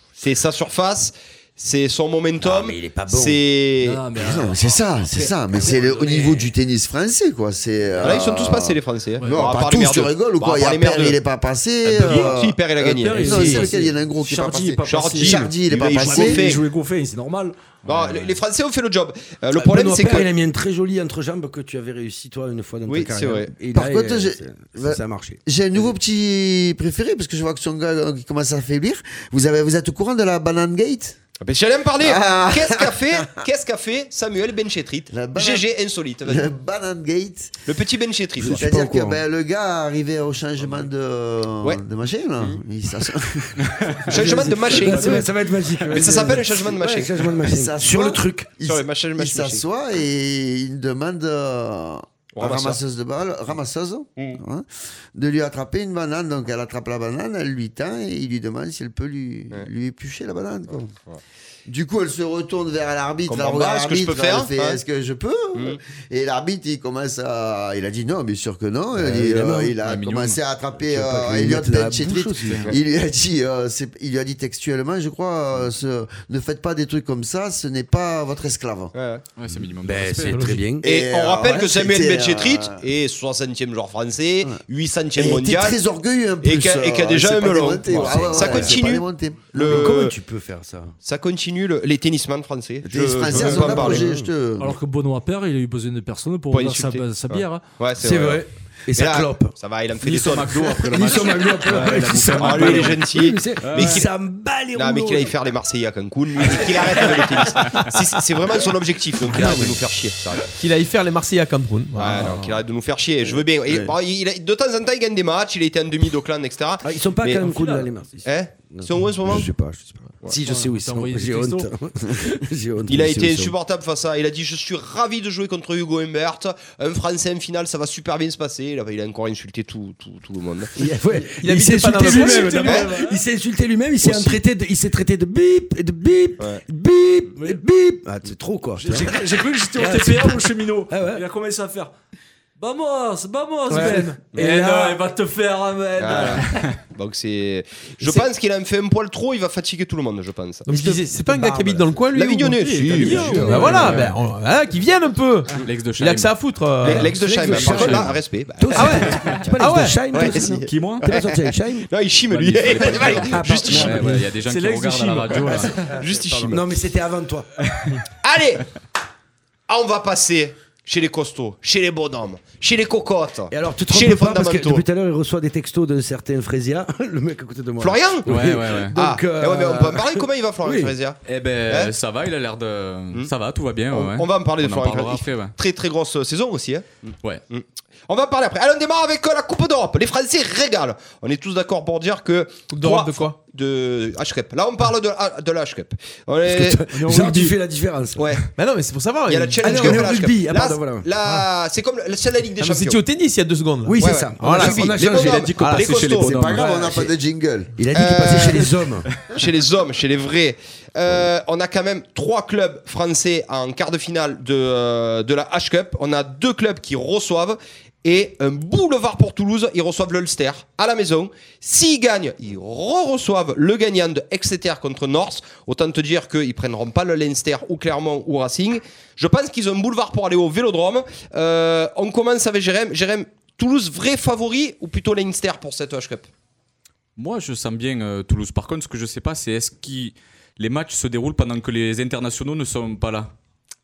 C'est sa surface, c'est son momentum. Ah, mais il est pas bon. C'est. Non, mais, Non, c'est ça, c'est ça. Mais c'est le- au niveau du tennis français, quoi. C'est. euh, Ah, Là, ils sont tous passés, les Français. hein. Bon, Non, à pas part les tous, merdeux. tu rigoles ou Bon, quoi à Il y part a les Perle, merdeux. il est pas passé. euh, Si, Père, il a gagné. Père, Non, c'est lequel Il y en a un gros qui est pas Chardy passé. est pas Chardy. passé. Chardy, il est Il pas a- il joue passé. Euh, fait. Il jouait Goffin, c'est normal. Bon, les- les Français ont fait le job. Euh, le Ah, problème, Benoît c'est Paire, que. Il a mis un très joli entrejambe que tu avais réussi, toi, une fois dans Oui, ta c'est carrière. vrai. Et Par là, contre, euh, j'ai- c'est- Bah, va- ça a marché. J'ai un nouveau petit préféré parce que je vois que son gars euh, qui commence à faiblir. Vous, avez, vous êtes au courant de la Banane Gate Ah, ben, J'allais me parler. Ah. Qu'est-ce qu'a fait, qu'est-ce qu'a fait Samuel Benchetrit La banane. GG insolite. vas-y. Le Banane Gate. Le petit Ben Benchetrit. Je- suis pas au hein. C'est-à-dire que courant. ben, le gars arrivé au changement de, Ouais. Mhm. de machine. Là. Il s'as- Changement de machine. Ça va- ça va être magique. Mais ça s'appelle un changement de Ouais, machine. changement de machine. Ça Sur le soit- truc. il Sur s- le machin- il machine. s'assoit et il demande euh, Au à ramasseur. ramasseuse de balles, ramasseuse, Mm. hein, de lui attraper une banane. Donc elle attrape la banane, elle lui tend et il lui demande si elle peut lui, lui éplucher la banane. quoi. Du coup, elle se retourne vers l'arbitre. Comme elle en regarde bas, est-ce que je l'arbitre, peux faire elle fait, Ouais. Est-ce que je peux Et l'arbitre, il commence à. Il a dit non, bien sûr que non. Il, dit, évidemment. euh, il a Ah, mignon. commencé à attraper Je veux pas euh, que lui Elliot mette la Benchetrit. bouche aussi. Il lui a dit, euh, c'est- il lui a dit textuellement, je crois, euh, ce- ne faites pas des trucs comme ça, ce n'est pas votre esclave. Ouais. Ouais, c'est minimum. de Ben, respect. c'est très bien. Et, Et, on euh, rappelle ouais, que Samuel c'était, Benchetrit euh, est 60e joueur français, 800e Et il était mondial. très orgueilleux en plus. qu'a- et euh, qu'a déjà c'est un pas melon. démonté, Ah Ouais, ouais, ouais, ça ouais, c'est continue. pas démonté. Le- Comment tu peux faire ça Ça continue le- les tennismans français. Les Français veux sont pas en un parler. projet, je te. Alors que Benoît Père, il a eu besoin de personne pour Pour boire sa, insulter. sa bière. hein. Ouais, C'est vrai. Et Et ça là, clope. Ça va, il en fait Ni des son tonnes. McDo après le Ni match. sur ma gloire, après, Ouais, il a bouffé un Ah, McDo. lui, il est gentil. Mais c'est- Mais il qu'il- s'en bat les Non, mais rouleaux. qu'il aille faire les Marseillais à Cancun, lui, et qu'il arrête avec le tennis. C'est- C'est vraiment son objectif, donc il arrête de nous faire chier. sérieux. Qu'il aille faire les Marseillais à Cameroun. Ah, non, qu'il arrête de nous faire chier, je veux bien. Il- bon, il a- de temps en temps, il gagne des matchs, il a été en demi d'Auckland, etc. Ah, Ils sont pas Mais- quand même cool, final. les Marseilles. Hein Ils sont où en ce moment Je sais pas, je sais pas. Si, je sais où ils T'as sont. envoyé des J'ai honte. textos J'ai honte. Il je a sais où été ils sont. insupportable face à. Il a dit Je suis ravi de jouer contre Hugo Humbert. Un Français en finale, ça va super bien se passer. Là, il a encore insulté tout, tout, tout le monde. Il, a- ouais, il, habitait s'est pas dans insulté le lui-même. bus, d'abord. Il s'est insulté lui-même. Il s'est Aussi. traité de, il s'est traité de bip et de bip, bip et bip. Ah, c'est trop quoi. J'ai cru- j'ai cru que j'étais au Ouais, TPA ou au cheminot. Ah ouais. Il a commencé à faire. Vamos, vamos, Ouais. Ben. Et Et là- là, il va te faire, hein, Ben. Ah, donc c'est. Je C'est- pense qu'il a fait un poil trop, il va fatiguer tout le monde, je pense. Donc je disais, c'est pas un gars qui habite dans le coin, lui La ou- mignonnée, si, bien sûr. Bah voilà, ben, on- voilà, qui vienne un peu. L'ex de Il a que ça Schalke. à foutre. euh. L'ex de l'ex Scheim, de par contre, Scheim. là, respect. bah. Toi aussi, t'es pas Ah l'ex ouais. de Scheim, toi Ouais, aussi, si. non Qui, moi T'es pas sorti avec Scheim Non, il chime, lui. Ah, Juste, il pardon. chime. Ouais, ouais, il y a des gens C'est qui l'ex de regardent à la Chim. radio. là. Juste, il chime. Non, mais c'était avant toi. Allez Ah, On va passer chez les costauds, chez les bonhommes, chez les cocottes, Et alors, Ah, tu te chez les trompes pas parce que fondamentaux. depuis tout à l'heure, il reçoit des textos d'un certain Frésia, le mec à côté de moi. Florian Oui. Ouais, ouais, ouais. Donc, Ah, euh, eh ouais, mais on peut en parler comment il va, Florian oui. Frazier Eh ben, Hein Hmm. ça va, il a l'air de. Ça va, tout va bien. ouais. on, on va en parler de On en Florian parlera Frazier. après, ouais. Très très grosse euh, saison aussi. hein. Ouais. On va en parler après. Allez, on démarre avec euh, la Coupe d'Europe. Les Français régalent. On est tous d'accord pour dire que. Coupe d'Europe de trois- quoi De HCUP. Là, on parle de, ah, de la HCUP. On est- Genre, tu fais la différence. Ouais. Bah non, mais c'est pour savoir. Il y a la il- Challenge Ah non, Cup on est et au la HCUP. rugby. Ah, Là, pardon, voilà. là, c'est comme le- c'est la Ligue des Ah, mais C'était Champions. au tennis il y a deux secondes. Oui, Ouais, ouais. c'est ça. Voilà, on a, on a les changé. bonhommes, Il a dit qu'on Ah, passait les chez les costauds. bonhommes. C'est pas grave, on n'a Ouais, pas de jingle. Il a dit qu'il passait chez les hommes. Euh, chez les hommes, chez les vrais. Euh, on a quand même trois clubs français en quart de finale de, euh, de la H-Cup. On a deux clubs qui reçoivent. Et un boulevard pour Toulouse, ils reçoivent l'Ulster à la maison. S'ils gagnent, ils re-reçoivent le gagnant de Exeter contre North. Autant te dire qu'ils prendront pas le Leinster ou Clermont ou Racing. Je pense qu'ils ont un boulevard pour aller au Vélodrome. Euh, on commence avec Jérém. Jérém, Toulouse, vrai favori ou plutôt Leinster pour cette H-Cup Moi, je sens bien euh, Toulouse. Par contre, ce que je sais pas, c'est est-ce que les matchs se déroulent pendant que les internationaux ne sont pas là